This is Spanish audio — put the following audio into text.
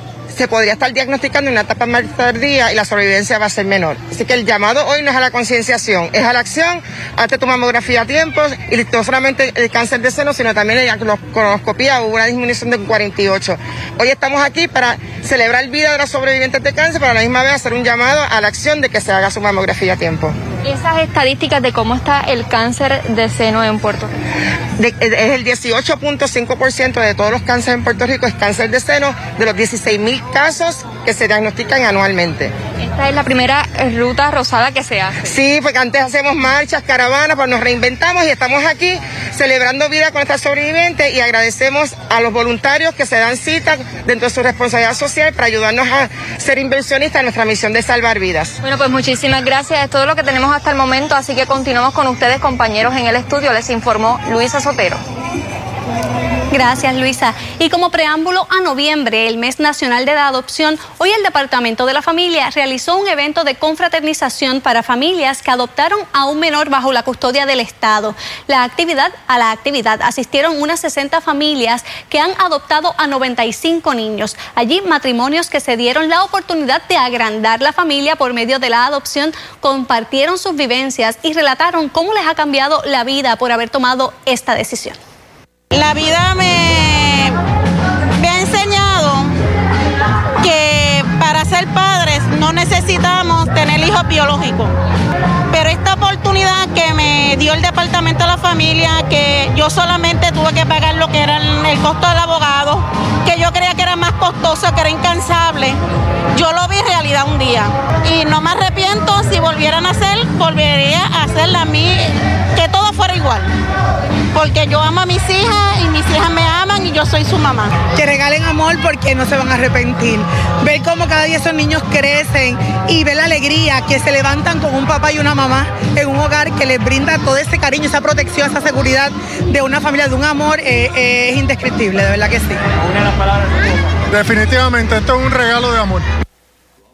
se podría estar diagnosticando una etapa más tardía y la sobrevivencia va a ser menor. Así que el llamado hoy no es a la concienciación, es a la acción, hazte tu mamografía a tiempo y no solamente el cáncer de seno, sino también la colonoscopia, hubo una disminución de 48. Hoy estamos aquí para celebrar vida de los sobrevivientes de cáncer, pero a la misma vez hacer un llamado a la acción de que se haga su mamografía a tiempo. Esas estadísticas de cómo está el cáncer de seno en Puerto Rico. es el 18.5% de todos los cánceres en Puerto Rico es cáncer de seno, de los 16 mil casos que se diagnostican anualmente. Esta es la primera ruta rosada que se hace. Sí, porque antes hacemos marchas, caravanas, pues nos reinventamos y estamos aquí celebrando vida con estas sobrevivientes y agradecemos a los voluntarios que se dan cita dentro de su responsabilidad social para ayudarnos a ser inversionistas en nuestra misión de salvar vidas. Bueno, pues muchísimas gracias. Es todo lo que tenemos hasta el momento, así que continuamos con ustedes, compañeros, en el estudio. Les informó Luisa Sotero. Gracias, Luisa. Y como preámbulo a noviembre, el mes nacional de la adopción, hoy el Departamento de la Familia realizó un evento de confraternización para familias que adoptaron a un menor bajo la custodia del Estado. La actividad, a la actividad asistieron unas 60 familias que han adoptado a 95 niños. Allí matrimonios que se dieron la oportunidad de agrandar la familia por medio de la adopción compartieron sus vivencias y relataron cómo les ha cambiado la vida por haber tomado esta decisión. La vida me, ha enseñado que para ser padres no necesitamos tener hijos biológicos. Pero esta oportunidad que me dio el Departamento de la Familia, que yo solamente tuve que pagar lo que era el costo del abogado, que yo creía que era más costoso, que era incansable, yo lo vi realidad un día. Y no me arrepiento, si volvieran a hacer, volvería a hacerla a mí, que todo fuera igual. Porque yo amo a mis hijas y mis hijas me aman y yo soy su mamá. Que regalen amor porque no se van a arrepentir. Ver cómo cada día esos niños crecen y ver la alegría que se levantan con un papá y una mamá en un hogar que les brinda todo ese cariño, esa protección, esa seguridad de una familia, de un amor, eh, eh, es indescriptible, de verdad que sí. Definitivamente, esto es un regalo de amor.